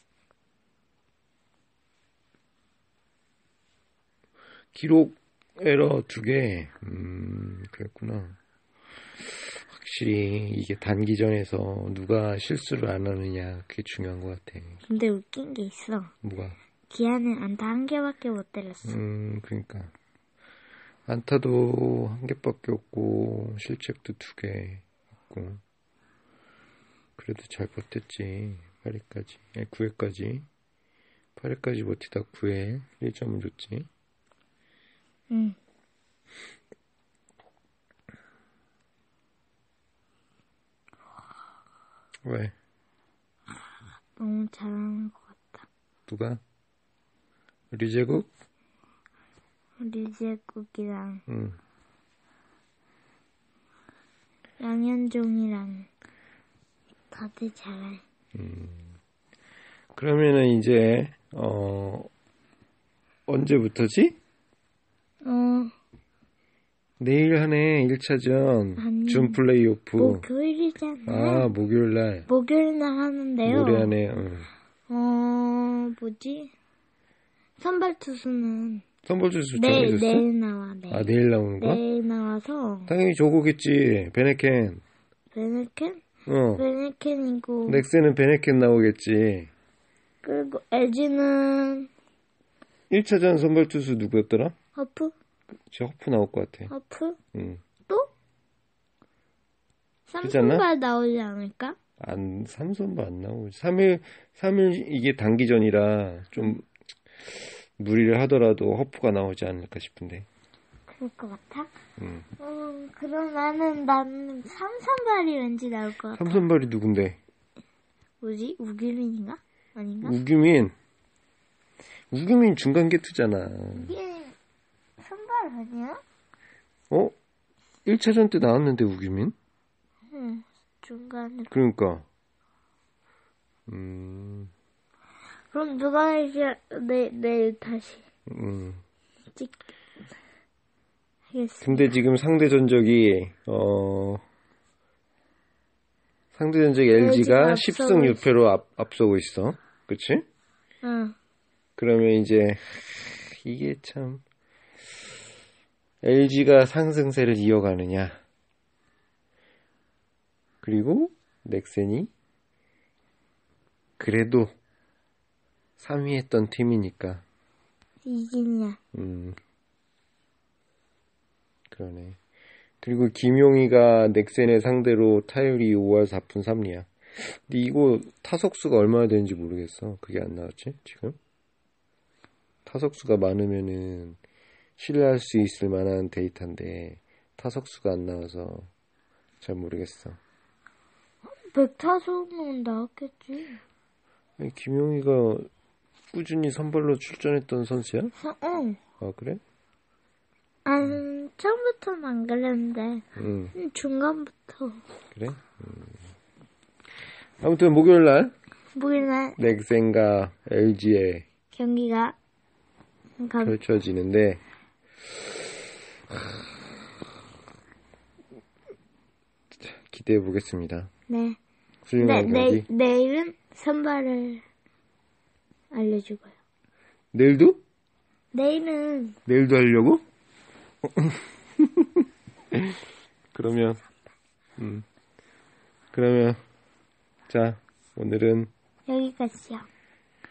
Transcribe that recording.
기록 에러 두개 음, 그랬구나 확실히 이게 단기전에서 누가 실수를 안 하느냐 그게 중요한 것 같아 근데 웃긴 게 있어. 뭐가 기아는 안타 한 개밖에 못 때렸어. 음 그러니까 안타도 한 개밖에 없고 실책도 두 개 있고 그래도 잘 버텼지 8회까지 아니 9회까지 8회까지 버티다 9회 1점을 줬지 응. 왜 너무 잘하는 것 같다. 누가 류제국 류재국이랑 응 양현종이랑 다들 잘해. 그러면은 이제 어 언제부터지 어, 내일 하네 1차전 아니. 준 플레이오프 목요일이잖아. 아 목요일 날 목요일 날 하는데요. 모레 하네 응. 어, 뭐지? 선발 투수는 선발 주수 네, 내일, 네. 정해졌어? 내일 나와, 내일. 아 내일 나오는 거야? 내일 나와서, 당연히 조고겠지 베네켄 베네켄? 어 베네켄이고, 넥센은 베네켄 나오겠지 그리고 LG는 1차전 선발 투수 누구였더라? 허프? 저 허프 나올 것 같아 허프? 응. 또? 그렇지 않나? 삼성발 나오지 않을까? 안, 삼선도 안 나오지 3일, 3일 이게 단기전이라 좀 무리를 하더라도 허프가 나오지 않을까 싶은데 그럴 것 같아? 응. 어, 그러면은 나는 삼성발이 왠지 나올 것 같아. 삼선발이 누군데? 뭐지? 우기린인가? 아닌가? 우규민 우규민 중간 개투잖아 우기린 선발 아니야? 어? 1차전 때 나왔는데 우규민? 응, 중간에. 그러니까. 음, 그럼 누가 이제 내, 내일 다시 음. 찍 하겠습니다. 근데 지금 상대 전적이, 어, 상대 전적 LG가 LG가 앞서고 10승 6패로 앞, 앞서고 있어. 그치? 응. 그러면 이제, 이게 참, LG가 상승세를 이어가느냐. 그리고 넥센이 그래도 3위 했던 팀이니까 이기냐. 음. 그러네. 그리고 김용희가 넥센의 상대로 타율이 5할 4푼 3리야. 근데 이거 타석수가 얼마나 되는지 모르겠어. 그게 안 나왔지, 지금? 타석수가 많으면은 신뢰할 수 있을 만한 데이터인데 타석수가 안 나와서 잘 모르겠어. 백타수는 나왔겠지. 아니, 김용희가 꾸준히 선발로 출전했던 선수야? 서- 응. 아, 그래? 안, 어. 처음부터는 안 그랬는데, 응, 음, 중간부터. 그래? 음. 아무튼 목요일 날 목요일날 넥센과 LG의 경기가, 가, 펼쳐지는데 기대해 보겠습니다. 네. 네, 훌륭한 경기. 내, 내일은 선발을 알려주고요. 내일도? 내일은, 내일도 하려고? 그러면 음. 그러면 자 오늘은 여기까지요.